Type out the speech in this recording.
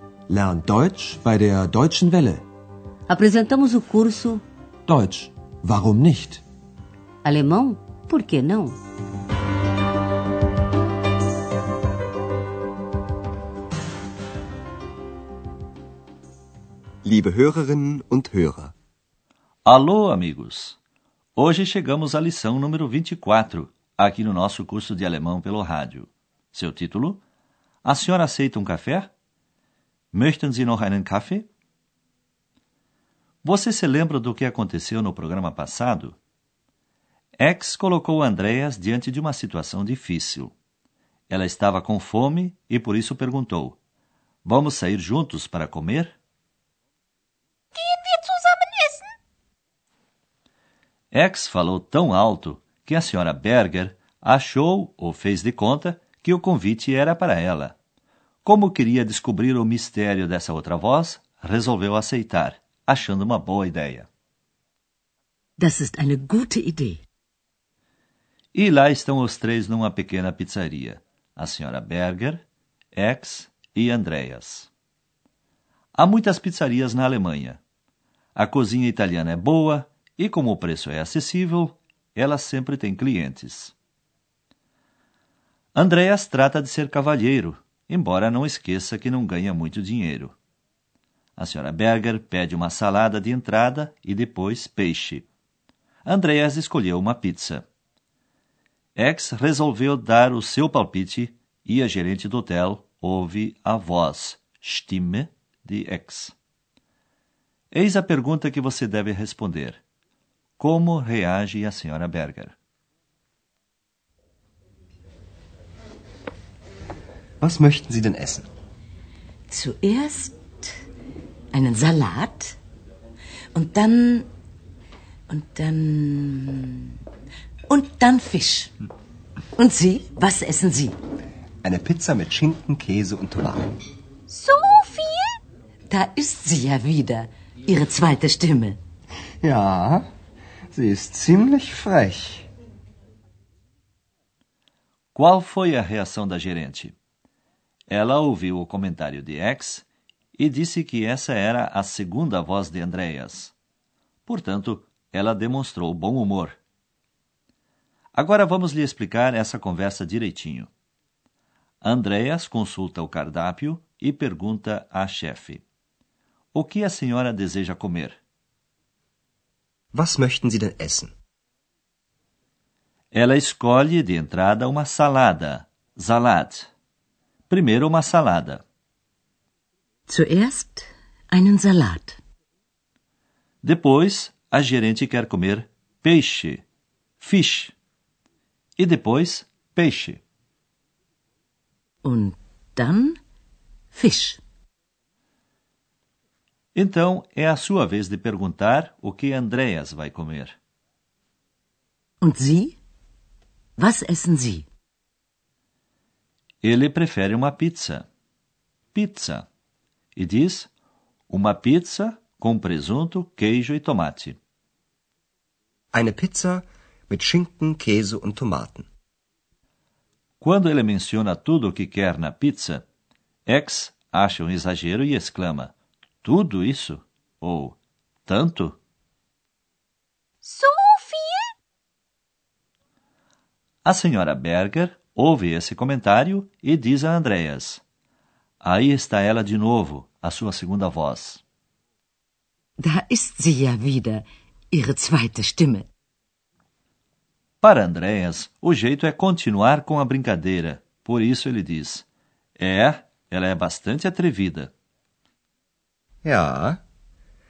Lern Deutsch bei der Deutschen Welle. apresentamos o curso Deutsch, warum nicht? Alemão, por que não? Liebe Hörerinnen und Hörer, Alô, amigos! Hoje chegamos à lição número 24, aqui no nosso curso de alemão pelo rádio. Seu título? A senhora aceita um café? Möchten Sie noch einen Kaffee? Você se lembra do que aconteceu no programa passado? X colocou Andreas diante de uma situação difícil. Ela estava com fome e por isso perguntou: Vamos sair juntos para comer? X falou tão alto que a senhora Berger achou ou fez de conta que o convite era para ela. Como queria descobrir o mistério dessa outra voz, resolveu aceitar, achando uma boa ideia. Das ist eine gute Idee. E lá estão os três numa pequena pizzaria: a senhora Berger, X e Andreas. Há muitas pizzarias na Alemanha. A cozinha italiana é boa e, como o preço é acessível, ela sempre tem clientes. Andreas trata de ser cavalheiro, embora não esqueça que não ganha muito dinheiro. A senhora Berger pede uma salada de entrada e depois peixe. Andreas escolheu uma pizza. X resolveu dar o seu palpite e a gerente do hotel ouve a voz, Stimme, de X. Eis a pergunta que você deve responder. Como reage a senhora Berger? was möchten Sie denn essen? Zuerst einen Salat und dann und dann und dann Fisch. Und Sie, was essen Sie? Eine Pizza mit Schinken, Käse und Tomaten. So viel? Da ist sie ja wieder, Ihre zweite Stimme. Ja, sie ist ziemlich frech. Qual foi a reação da gerente? Ela ouviu o comentário de X e disse que essa era a segunda voz de Andreas. Portanto, ela demonstrou bom humor. Agora vamos lhe explicar essa conversa direitinho. Andreas consulta o cardápio e pergunta à chefe: O que a senhora deseja comer? Was möchten Sie denn essen? Ela escolhe de entrada uma salada, Salat. Primeiro uma salada. Zuerst einen Salat. Depois, a gerente quer comer peixe, fish. E depois, peixe. Und dann Fisch. Então, é a sua vez de perguntar o que Andreas vai comer. Und Sie? Was essen Sie? Ele prefere uma pizza. Pizza. E diz uma pizza com presunto, queijo e tomate. Eine Pizza mit Schinken, Käse und Tomaten. Quando ele menciona tudo o que quer na pizza, X acha um exagero e exclama: Tudo isso? Ou tanto? So viel? A senhora Berger ouve esse comentário e diz a Andreas: Aí está ela de novo, a sua segunda voz. Da ist sie ja wieder, Ihre zweite Stimme. Para Andreas, o jeito é continuar com a brincadeira. Por isso ele diz: É, ela é bastante atrevida. Ja,